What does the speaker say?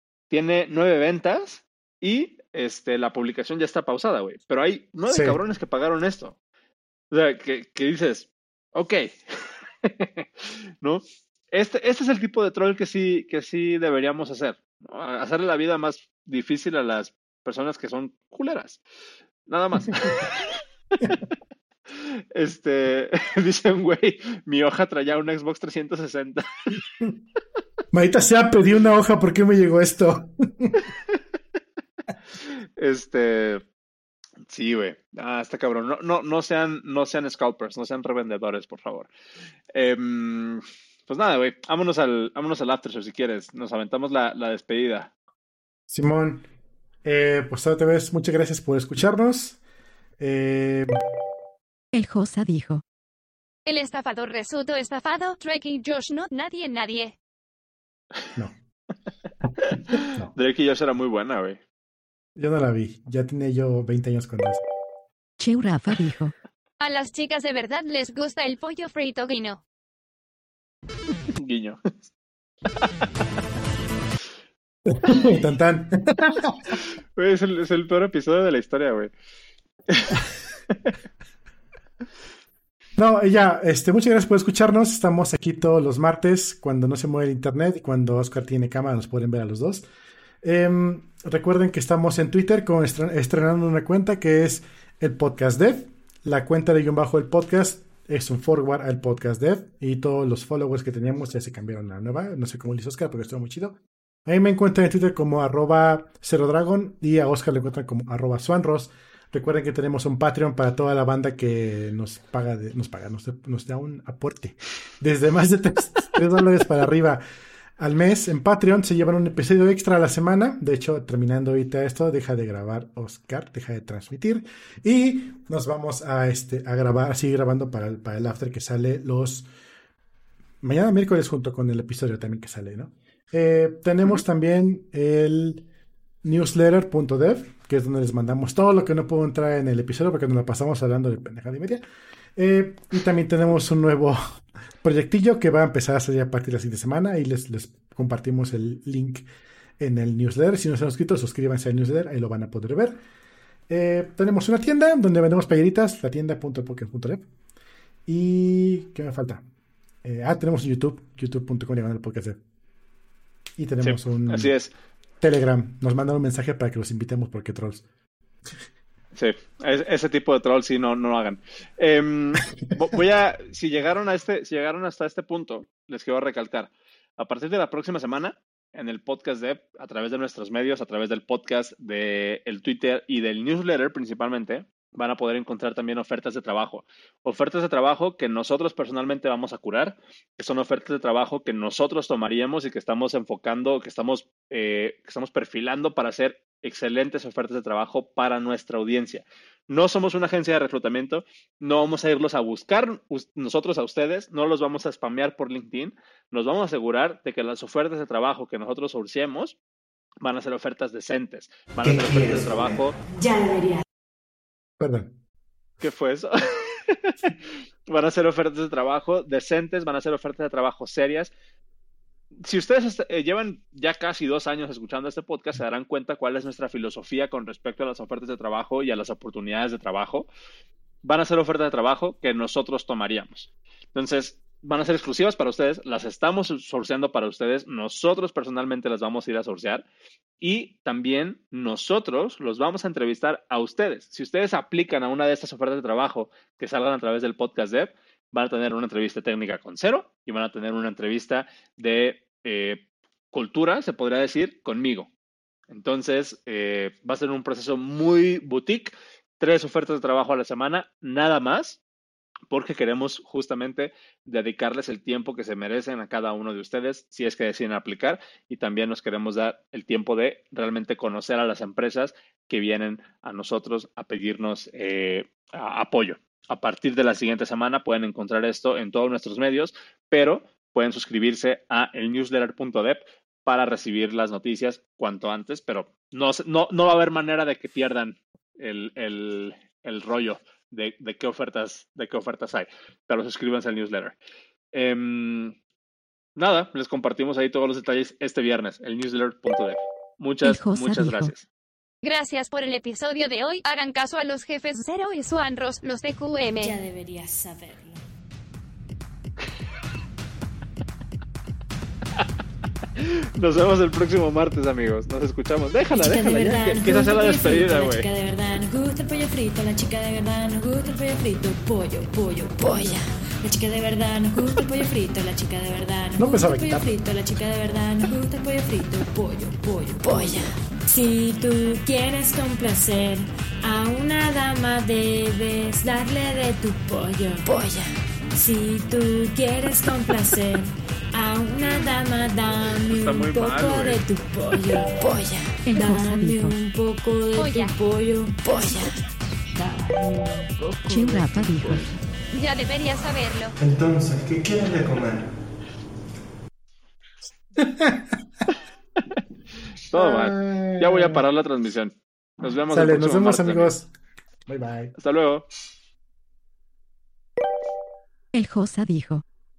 tiene nueve ventas y este, la publicación ya está pausada, güey. Pero hay nueve cabrones que pagaron esto. O sea, que, que dices, ok, ¿no? Este, este es el tipo de troll que sí, que sí deberíamos hacer. Hacerle la vida más difícil a las personas que son culeras. Nada más. Este, dice un güey, mi hoja traía un Xbox 360. Maita sea, pedí una hoja, ¿por qué me llegó esto? este, sí, güey. Ah, está cabrón. No, no, no sean, no sean scalpers, no sean revendedores, por favor. Em, pues nada, güey. Vámonos al, vámonos al after si quieres. Nos aventamos la, la despedida. Simón, eh, pues otra vez, muchas gracias por escucharnos. Eh... El Josa dijo. El estafador resultó estafado. Drake y Josh no, nadie, nadie. No. Drake y Josh era muy buena, güey. Yo no la vi. Ya tenía yo 20 años con eso. Cheu Rafa dijo. A las chicas de verdad les gusta el pollo frito guiño. guiño. tan tan. es, el, es el peor episodio de la historia, güey. No, ya, este, muchas gracias por escucharnos. Estamos aquí todos los martes cuando no se mueve el internet y cuando Oscar tiene cámara nos pueden ver a los dos. Em, recuerden que estamos en Twitter con estrenando una cuenta que es el Podcast Dev. La cuenta de guion bajo el podcast es un forward al podcast dev y todos los followers que teníamos ya se cambiaron a la nueva. No sé cómo lo hizo Oscar, porque estuvo muy chido. Ahí me encuentran en Twitter como arroba Dragon y a Oscar le encuentran como arroba. Recuerden que tenemos un Patreon para toda la banda que nos paga, nos paga, nos, da un aporte. Desde más de 3, dólares para arriba al mes en Patreon se llevan un episodio extra a la semana. De hecho, terminando ahorita esto, deja de grabar Oscar, deja de transmitir. Y nos vamos a, este, a grabar, a seguir grabando para el, para el after que sale los... Mañana miércoles junto con el episodio también que sale, ¿no? Eh, tenemos también el newsletter.dev, que es donde les mandamos todo lo que no puedo entrar en el episodio porque nos la pasamos hablando de pendejada y media. Eh, y también tenemos un nuevo proyectillo que va a empezar a salir a partir de la siguiente semana y les, les compartimos el link en el newsletter. Si no se han suscrito, suscríbanse al newsletter, ahí lo van a poder ver. Eh, tenemos una tienda donde vendemos playeritas, la tienda.poker.dev. ¿Y qué me falta? Eh, ah, tenemos YouTube, youtube.com el podcast Y tenemos un... Así es. Telegram. Nos mandan un mensaje para que los invitemos porque trolls. Sí, ese tipo de trolls sí no, no lo hagan. Em, voy a, si llegaron a este, si llegaron hasta este punto, les quiero recalcar. A partir de la próxima semana, en el podcast de, a través de nuestros medios, a través del podcast, del el Twitter y del newsletter principalmente, van a poder encontrar también ofertas de trabajo. Ofertas de trabajo que nosotros personalmente vamos a curar, que son ofertas de trabajo que nosotros tomaríamos y que estamos enfocando, que estamos, eh, que estamos perfilando para hacer excelentes ofertas de trabajo para nuestra audiencia. No somos una agencia de reclutamiento, no vamos a irlos a buscar nosotros a ustedes, no los vamos a spamear por LinkedIn, nos vamos a asegurar de que las ofertas de trabajo que nosotros sourciemos van a ser ofertas decentes, van a ser ofertas de trabajo. Ya debería Perdón. ¿Qué fue eso? van a ser ofertas de trabajo decentes, van a ser ofertas de trabajo serias. Si ustedes eh, llevan ya casi dos años escuchando este podcast, se darán cuenta cuál es nuestra filosofía con respecto a las ofertas de trabajo y a las oportunidades de trabajo. Van a ser ofertas de trabajo que nosotros tomaríamos. Entonces, van a ser exclusivas para ustedes, las estamos sourceando para ustedes, nosotros personalmente las vamos a ir a sourcear y también nosotros los vamos a entrevistar a ustedes. Si ustedes aplican a una de estas ofertas de trabajo que salgan a través del podcast Dev, van a tener una entrevista técnica con cero y van a tener una entrevista de eh, cultura, se podría decir, conmigo. Entonces, eh, va a ser un proceso muy boutique, tres ofertas de trabajo a la semana, nada más porque queremos justamente dedicarles el tiempo que se merecen a cada uno de ustedes si es que deciden aplicar y también nos queremos dar el tiempo de realmente conocer a las empresas que vienen a nosotros a pedirnos eh, apoyo. A partir de la siguiente semana pueden encontrar esto en todos nuestros medios, pero pueden suscribirse a el para recibir las noticias cuanto antes, pero no, no, va a haber manera de que pierdan el, el rollo de, qué ofertas, de qué ofertas hay. Pero suscríbanse al newsletter. Em, nada, les compartimos ahí todos los detalles este viernes, el newsletter.dev. Muchas, muchas gracias. Gracias por el episodio de hoy. Hagan caso a los jefes Zero y Suanros, los de QM. Ya deberías saberlo. Nos vemos el próximo martes, amigos. Nos escuchamos. Déjala, déjala. De verdad, que, esa sea la despedida, güey. La chica de verdad nos gusta el pollo frito. La chica de verdad nos gusta el pollo frito. Pollo, pollo, polla. La chica de verdad nos gusta el pollo frito. La chica de verdad nos gusta el pollo frito. La chica de verdad nos gusta el pollo frito. Pollo, pollo, polla. Si tú quieres complacer a una dama, debes darle de tu pollo. Polla. Si tú quieres complacer a una dama, dame un poco de tu pollo, polla. Dame un poco de tu pollo, polla. Dame un poco dijo. Ya deberías saberlo. Entonces, ¿qué quieres de comer? Todo mal. Ya voy a parar la transmisión. Nos vemos. Sale, nos vemos amigos. Bye bye. Hasta luego. El Josa dijo.